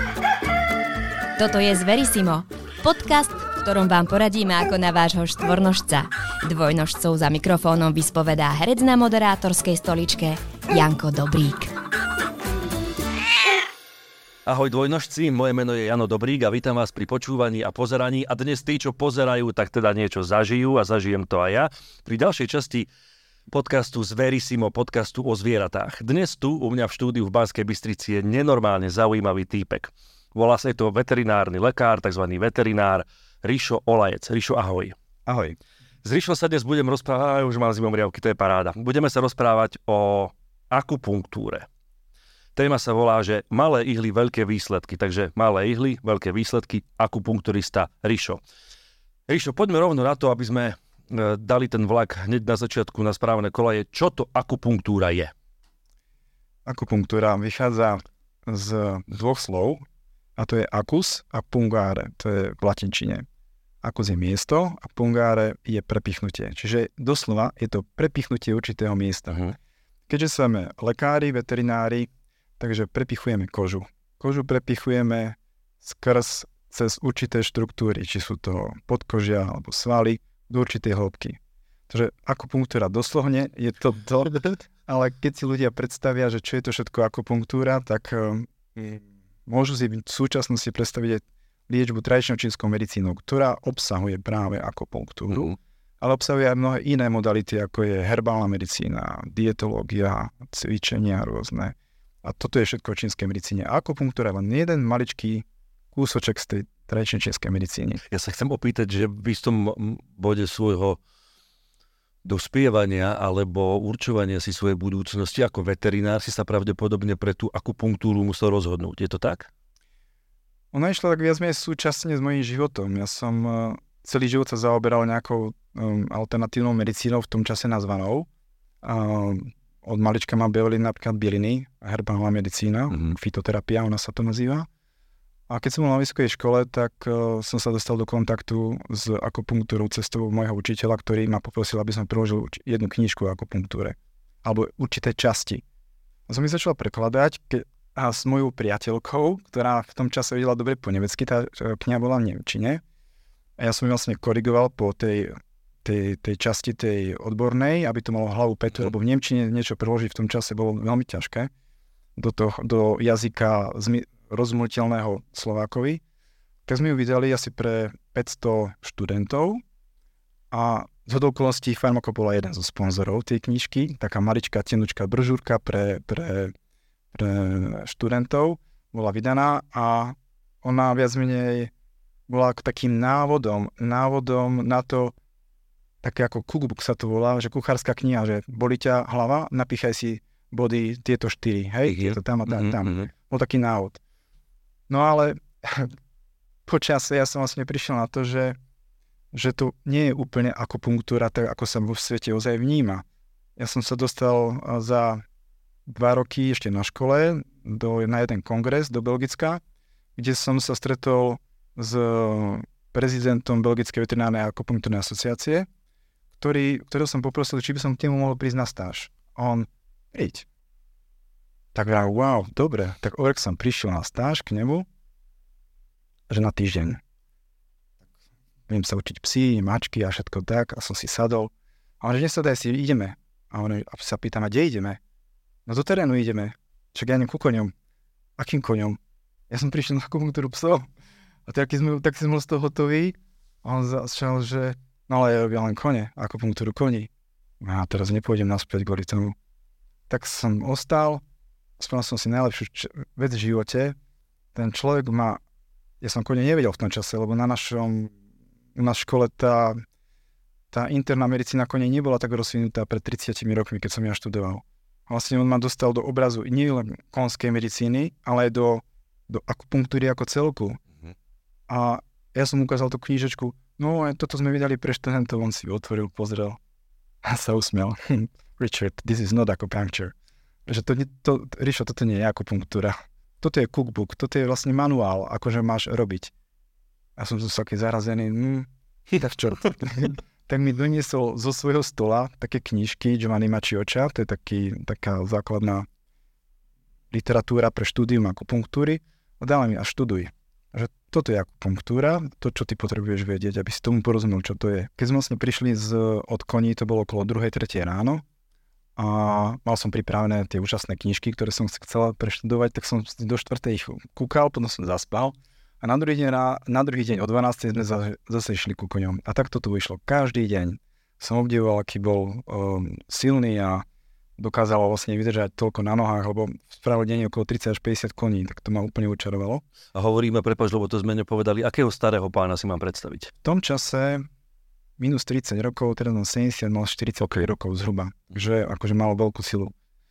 Toto je Zverisimo, podcast, v ktorom vám poradíme ako na vášho štvornožca. Dvojnožcov za mikrofónom vyspovedá herec na moderátorskej stoličke Janko Dobrík. Ahoj dvojnožci, moje meno je Jano Dobrík a vítam vás pri počúvaní a pozeraní a dnes tí, čo pozerajú, tak teda niečo zažijú a zažijem to aj ja pri ďalšej časti podcastu z Verisimo, podcastu o zvieratách. Dnes tu u mňa v štúdiu v Banskej Bystrici je nenormálne zaujímavý týpek. Volá sa to veterinárny lekár, tzv. veterinár Rišo Olajec. Rišo, ahoj. Ahoj. S Rišom sa dnes budem rozprávať, už mám zimomriavky, to je paráda. Budeme sa rozprávať o akupunktúre. Téma sa volá, že malé ihly, veľké výsledky. Takže malé ihly, veľké výsledky, akupunkturista Rišo. Rišo, poďme rovno na to, aby sme e, dali ten vlak hneď na začiatku na správne kolaje. Čo to akupunktúra je? Akupunktúra vychádza z dvoch slov, a to je akus a pungare, to je v latinčine. Akus je miesto a pungare je prepichnutie. Čiže doslova je to prepichnutie určitého miesta. Uh-huh. Keďže sme lekári, veterinári, Takže prepichujeme kožu. Kožu prepichujeme skrz cez určité štruktúry, či sú to podkožia alebo svaly, do určitej hĺbky. Takže akupunktúra doslovne je to to, ale keď si ľudia predstavia, že čo je to všetko akupunktúra, tak um, môžu si v súčasnosti predstaviť liečbu tradičnou čínskou medicínou, ktorá obsahuje práve akupunktúru, mm. ale obsahuje aj mnohé iné modality, ako je herbálna medicína, dietológia, cvičenia rôzne, a toto je všetko v čínskej medicíne. A akupunktúra len jeden maličký kúsoček z tej tradičnej čínskej medicíny. Ja sa chcem opýtať, že v istom bode svojho dospievania alebo určovania si svojej budúcnosti ako veterinár si sa pravdepodobne pre tú akupunktúru musel rozhodnúť. Je to tak? Ona išla tak viac menej súčasne s mojím životom. Ja som e, celý život sa zaoberal nejakou um, alternatívnou medicínou v tom čase nazvanou. Um, od malička ma bavili napríklad bieliny, herbálna medicína, mm-hmm. fitoterapia, ona sa to nazýva. A keď som bol na vysokej škole, tak uh, som sa dostal do kontaktu s akupunktúrou cestou môjho učiteľa, ktorý ma poprosil, aby som preložil jednu knižku o akupunktúre. Alebo určité časti. A som ich začal prekladať ke, a s mojou priateľkou, ktorá v tom čase vedela dobre po nemecky, tá e, kniha bola v Nemčine. A ja som ju vlastne korigoval po tej tej, tej časti tej odbornej, aby to malo hlavu petu, mhm. lebo v Nemčine niečo preložiť v tom čase bolo veľmi ťažké do, to, do jazyka zmi, rozumiteľného Slovákovi. Tak sme ju vydali asi pre 500 študentov a z okolností Farmako bola jeden zo sponzorov tej knižky, taká maličká tenučká bržúrka pre, pre, pre študentov bola vydaná a ona viac menej bola takým návodom, návodom na to, také ako cookbook sa to volá, že kuchárska kniha, že boli ťa hlava, napíchaj si body tieto štyri, hej, mm-hmm. to tam a tam, tam. Mm-hmm. Bol taký návod. No ale počase ja som vlastne prišiel na to, že, že to nie je úplne akupunktúra, tak ako sa vo svete ozaj vníma. Ja som sa dostal za dva roky ešte na škole do, na jeden kongres do Belgicka, kde som sa stretol s prezidentom Belgickej veterinárnej akupunktúrnej asociácie ktorý, ktorého som poprosil, či by som k nemu mohol prísť na stáž. On, príď. Tak ja, wow, dobre. Tak orek som prišiel na stáž k nemu, že na týždeň. Viem sa učiť psi, mačky a všetko tak. A som si sadol. A on, že nesadaj si, ideme. A on a sa pýtam, a kde ideme? No do terénu ideme. Čak ja ku koňom. Akým koňom? Ja som prišiel na akupunktúru psov. A tak, sme, tak sme z toho hotový. A on začal, že No ale ja robia len kone, akupunktúru koní. A teraz nepôjdem naspäť kvôli tomu. Tak som ostal, spravil som si najlepšiu č- vec v živote. Ten človek ma, ja som kone nevedel v tom čase, lebo na našom, v škole tá, tá interná medicína kone nebola tak rozvinutá pred 30 rokmi, keď som ja študoval. Vlastne on ma dostal do obrazu nie len konskej medicíny, ale aj do, do akupunktúry ako celku. Mm-hmm. A ja som ukázal tú knížečku, No, aj toto sme videli pre študentov, on si otvoril, pozrel a sa usmiel. Richard, this is not acupuncture. Že to, to, Rišo, toto nie je akupunktúra. Toto je cookbook, toto je vlastne manuál, akože máš robiť. A som taký zarazený, hm, tak čo? tak mi doniesol zo svojho stola také knižky Giovanni Macioča, to je taký, taká základná literatúra pre štúdium akupunktúry a dáva mi a študuj. Že toto je akupunktúra, to, čo ty potrebuješ vedieť, aby si tomu porozumel, čo to je. Keď sme vlastne prišli z, od koní, to bolo okolo 2. 3. ráno a mal som pripravené tie úžasné knižky, ktoré som chcel preštudovať, tak som do 4. ich kúkal, potom som zaspal a na druhý deň, na druhý deň o 12. sme zase išli ku koňom. A takto to vyšlo. Každý deň som obdivoval, aký bol um, silný a dokázalo vlastne vydržať toľko na nohách, lebo spravil deň okolo 30 až 50 koní, tak to ma úplne učarovalo. A hovoríme, prepač, lebo to sme nepovedali, akého starého pána si mám predstaviť? V tom čase minus 30 rokov, teda 70, mal 40 okay. rokov zhruba, že akože mal veľkú silu.